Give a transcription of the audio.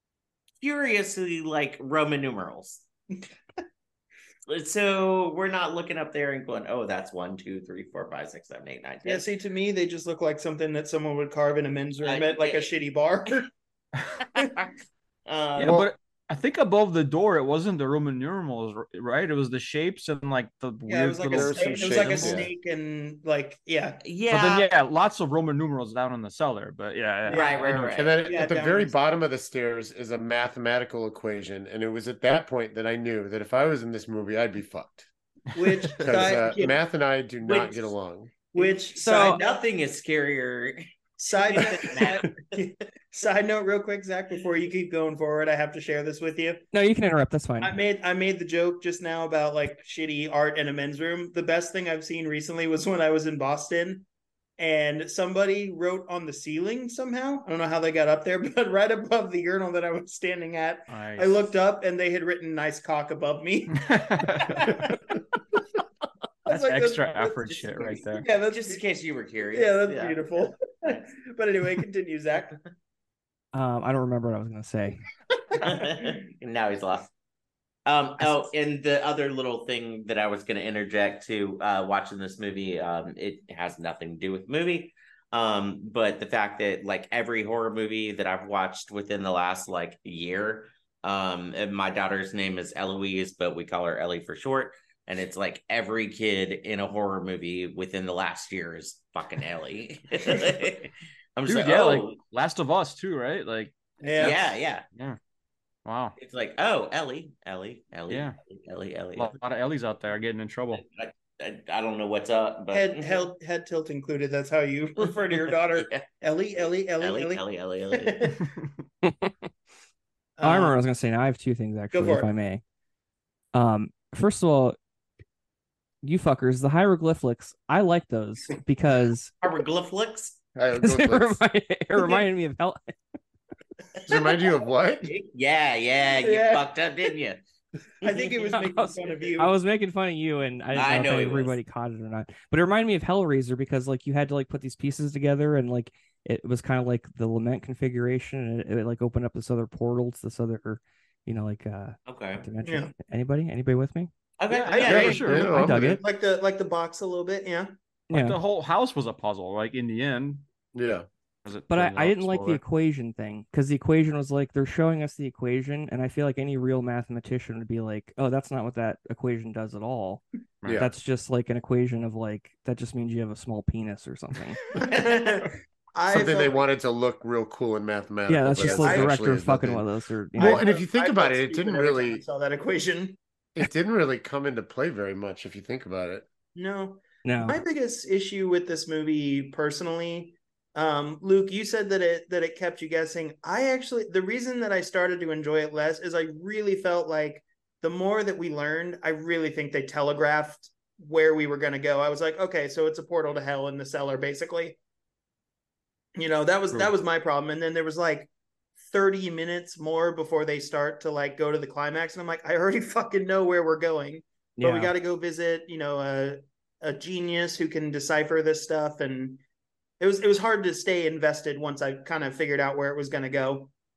curiously like Roman numerals. so we're not looking up there and going, oh, that's one, two, three, four, five, six, seven, eight, nine, ten. Yeah, see, to me, they just look like something that someone would carve in a men's room Uh, at like a shitty bar. Um, yeah, Well- but I think above the door it wasn't the Roman numerals, right? It was the shapes and like the weird yeah, it was like little. a There snake. It was like a shapes, yeah. snake and like yeah. yeah, But then yeah, lots of Roman numerals down in the cellar. But yeah, yeah, Right, right, right. And then Yeah, at the very this- bottom of the stairs is a mathematical equation, and it was at that point that I knew that if I was in this movie, I'd be fucked Which uh, math and I do not Which- get along. which So- side nothing is scarier. side note, side note real quick, Zach, before you keep going forward, I have to share this with you. No, you can interrupt. That's fine. I made I made the joke just now about like shitty art in a men's room. The best thing I've seen recently was when I was in Boston and somebody wrote on the ceiling somehow. I don't know how they got up there, but right above the urinal that I was standing at, I looked up and they had written nice cock above me. I was That's extra that's- effort that's- shit right there. Yeah, that's Just in case you were curious. yeah, that's beautiful. but anyway, continue, Zach. Um, I don't remember what I was gonna say. now he's lost. Um, oh, and the other little thing that I was going to interject to uh, watching this movie, um, it has nothing to do with movie, um, but the fact that like every horror movie that I've watched within the last like year, um, my daughter's name is Eloise, but we call her Ellie for short, and it's like every kid in a horror movie within the last year is fucking Ellie. I'm just Dude, like, yeah, oh, like Last of Us too, right? Like, Yeah. yeah, yeah. wow, It's like, oh, Ellie, Ellie, Ellie, Yeah. Ellie, Ellie, a Ellie. lot, lot of Ellies out there getting in trouble. I, I, I don't know what's up, but Head head head tilt included. That's how you refer to your daughter. Yeah. Ellie, Ellie, Ellie, Ellie, Ellie. Ellie, Ellie, Ellie. Oh, I remember what I Um, was gonna say. Now I have two things actually, for if it. I may. Um, first of all, you fuckers, the hieroglyphics, I like those because Hieroglyphics. I, it, remind, it reminded me of hell. Does it remind you of what? Yeah, yeah, you Yeah. fucked up, didn't you? I think it was I making was- fun of you. I was making fun of you, and I didn't I know, know if he was. everybody caught it or not. But it reminded me of Hellraiser because like you had to like put these pieces together, and like it was kind of like the lament configuration, and it, it like opened up this other portal to this other, you know, like uh Okay. dimension. Anybody? Anybody with me? Okay. Yeah, yeah, yeah, yeah, sure. Yeah, I I'm dug with it. like the like the box a little bit, yeah. Like Yeah. the whole house was a puzzle. Like in the end, Yeah. But I, I didn't like the equation thing because the equation was like they're showing us the equation, and I feel like any real mathematician would be like, "Oh, that's not what that equation does at all. Right. Yeah. That's just like an equation of like that just means you have a small penis or something." I Something they felt- wanted to look real cool and mathematical. yeah, that's just like the director fucking nothing. with us, or you Well, and if you think I about it, it didn't every time I really- saw that equation. It didn't really come into play very much if you think about it. No, no, my biggest issue with this movie personally um luke you said that it that it kept you guessing. I actually the reason that i started to enjoy it less is i really felt like the more that we learned i really think they telegraphed where we were going to go. I was like okay so it's a portal to hell in the cellar basically. You know that was that was my problem. And then there was like 30 minutes more before they start to like go to the climax. And I'm like, I already fucking know where we're going. But we got to go visit, you know, a a genius who can decipher this stuff. And it was it was hard to stay invested once I kind of figured out where it was going to go.